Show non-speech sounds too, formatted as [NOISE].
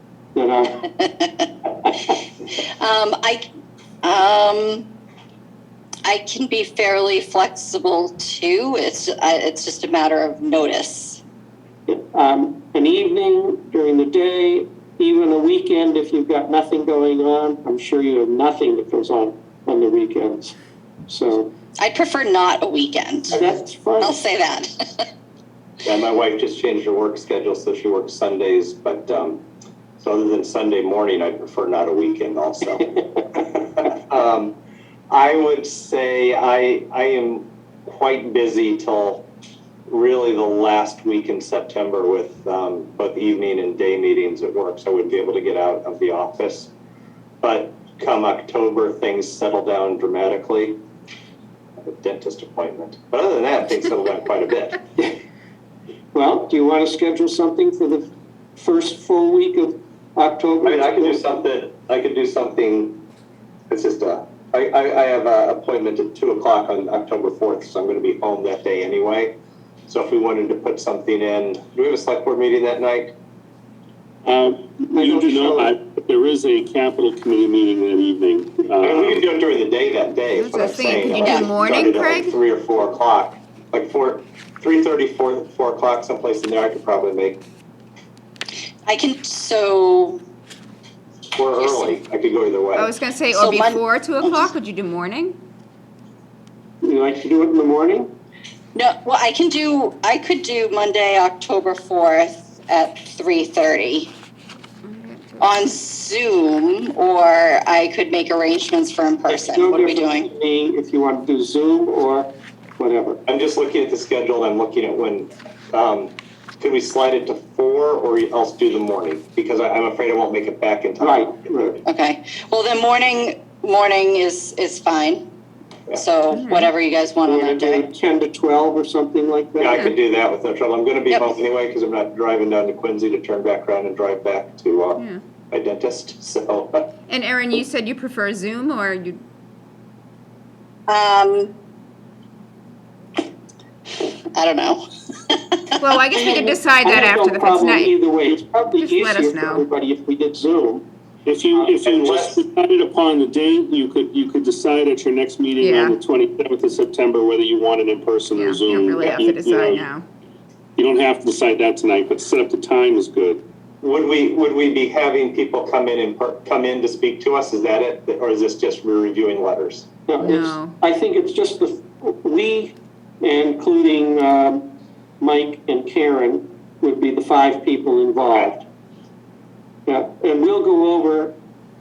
that uh, are, Um, I, um, I can be fairly flexible too. It's, I- it's just a matter of notice. [LAUGHS] um, an evening, during the day, even a weekend, if you've got nothing going on, I'm sure you have nothing that goes on on the weekends. So, I'd prefer not a weekend. that's I'll fine. say that. Yeah, my wife just changed her work schedule, so she works Sundays, but, um, so other than Sunday morning, I prefer not a weekend also. Um, I would say I, I am quite busy till really the last week in September with, um, both evening and day meetings at work, so I wouldn't be able to get out of the office. But come October, things settle down dramatically. I have a dentist appointment, but other than that, things settle down quite a bit. Well, do you want to schedule something for the first full week of October? I mean, I could do something, I could do something, it's just a, I, I, I have a appointment at two o'clock on October fourth, so I'm gonna be home that day anyway. So if we wanted to put something in, do we have a select board meeting that night? Um, You do know, I, there is a capital committee meeting that evening. I mean, we could Um, do it during the day that day, is That's what what I'm I'm saying. saying. Could you Like, do morning, started at like Craig? Three or four o'clock, like four, three thirty, four, four o'clock, someplace in there, I could probably make, I can, so, or early, I could go either way. I was gonna say, So or Mon- before two o'clock, would you do morning? You like to do it in the morning? no, well, I can do, I could do Monday, October 4th at 3:30 on Zoom, or I could make arrangements for in person. No What are we difference doing? to me If you want to do Zoom or whatever. I'm just looking at the schedule and I'm looking at when, um, could we slide it to four or else do the morning? Because I, I'm afraid I won't make it back in time. Right, right. Okay, well, then morning, morning is, is fine. So whatever you guys want on We're gonna that do day. it ten to twelve or something like Yeah, I that. could do that with no trouble. I'm gonna be Yep. home anyway, cause I'm not driving down to Quincy to turn back around and drive back to, uh, Yeah. my dentist, so. And Erin, you said you prefer Zoom or you, Um, I don't know. [LAUGHS] well, I guess we could decide that I have after no the fifth problem night. either way. It's probably Just let us easier for know. everybody if we did Zoom. If you, if you Unless- just decided upon the date, you could, you could decide at your next meeting on Yeah. the twenty-seventh of September whether you want it in person Yeah, or Zoom. you don't really have You- to you decide know, now. You don't have to decide that tonight, but set up the time is good. Would we, would we be having people come in and, per- come in to speak to us? Is that it? Or is this just we're reviewing letters? No, it's- No. I think it's just the, we, including, um, Mike and Karen, would be the five people involved. Yeah, and we'll go over,